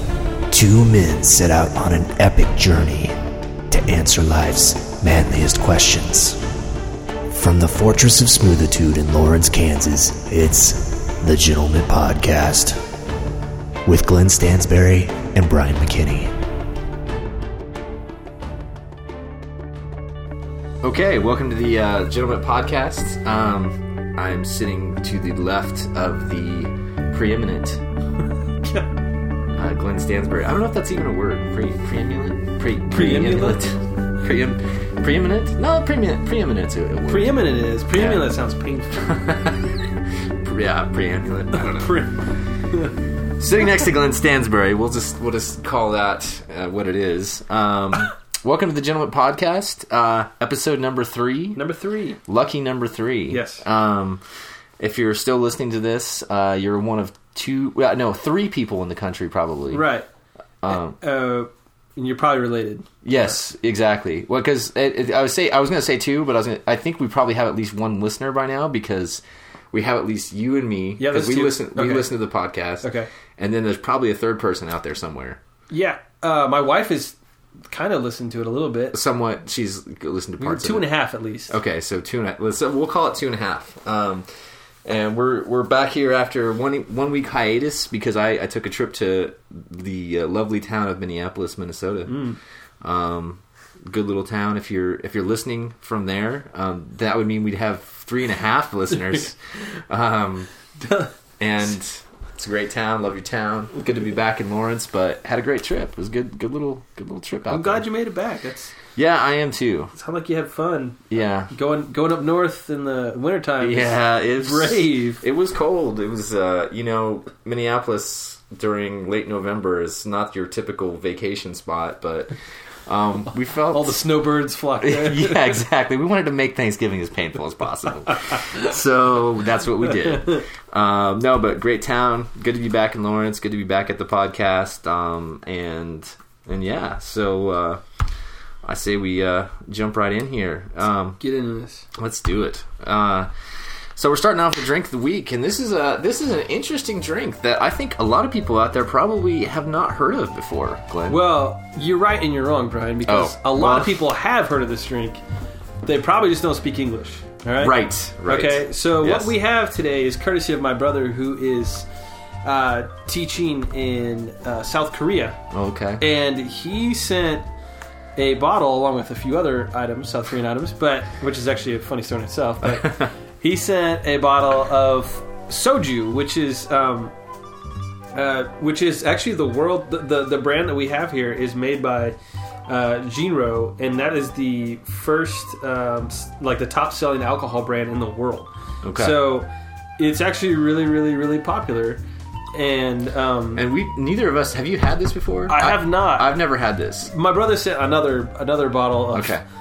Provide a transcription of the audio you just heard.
Two men set out on an epic journey to answer life's manliest questions. From the Fortress of Smoothitude in Lawrence, Kansas, it's the Gentleman Podcast with Glenn Stansberry and Brian McKinney. Okay, welcome to the uh, Gentleman Podcast. Um, I'm sitting to the left of the preeminent uh, Glenn Stansbury. I don't know if that's even a word. Pre preeminent, pre preeminent, Preem- preeminent. No, preeminent. Preeminent's a a word. Preeminent is. Preeminent Yeah. sounds painful. Pre- yeah, preeminent. I don't know. Pre- Sitting next to Glenn Stansbury, we'll just we'll just call that uh, what it is. Um, welcome to the Gentleman Podcast, uh, episode number three. Number three. Lucky number three. Yes. Um, if you're still listening to this, uh, you're one of two, well, no, three people in the country probably. Right. Um, Uh, and you're probably related. yes, exactly. Well, because I was say I was going to say two, but I was gonna, I think we probably have at least one listener by now because we have at least you and me. Yeah, 'cause there's we two. listen we Okay. listen to the podcast. Okay. and then there's probably a third person out there somewhere. Yeah. Uh, my wife is kind of listened to it a little bit. Somewhat, she's listened to We're parts. two of and it. a half at least. Okay, so two and a, let's we'll call it two and a half. Um, and we're we're back here after one one week hiatus because I, I took a trip to the uh, lovely town of Minneapolis, Minnesota. Mm. Um, good little town. If you're if you're listening from there, um, that would mean we'd have three and a half listeners. um, and it's a great town. Love your town. Good to be back in Lawrence, but had a great trip. It was a good good little good little trip out. I'm glad you made it back. That's Yeah, I am too. it sounds like you had fun Yeah. going going up north in the wintertime. is Yeah, it's brave. It was cold. It was, uh, you know, Minneapolis during late November is not your typical vacation spot, but um, we felt All the snowbirds flock there. yeah, exactly. We wanted to make Thanksgiving as painful as possible, so that's what we did. Um, no, but great town. Good to be back in Lawrence. Good to be back at the podcast. Um, and and yeah, so uh, I say we uh, jump right in here. Um, Get into this. Let's do it. Uh, so we're starting off with drink of the week, and this is a this is an interesting drink that I think a lot of people out there probably have not heard of before. Glenn, Well, you're right and you're wrong, Brian, because Oh, a lot well. of people have heard of this drink. They probably just don't speak English. All right. right, right. Okay, so Yes. what we have today is courtesy of my brother who is uh, teaching in uh, South Korea. okay, And he sent a bottle along with a few other items, South Korean items, but which is actually a funny story in itself. But he sent a bottle of soju, which is. Um, uh, which is actually the world the, the the brand that we have here is made by uh, Jinro, and that is the first um, s- like the top selling alcohol brand in the world. Okay. So it's actually really really really popular, and um, and we neither of us have you had this before? I have not. I've never had this. my brother sent another another bottle of Okay.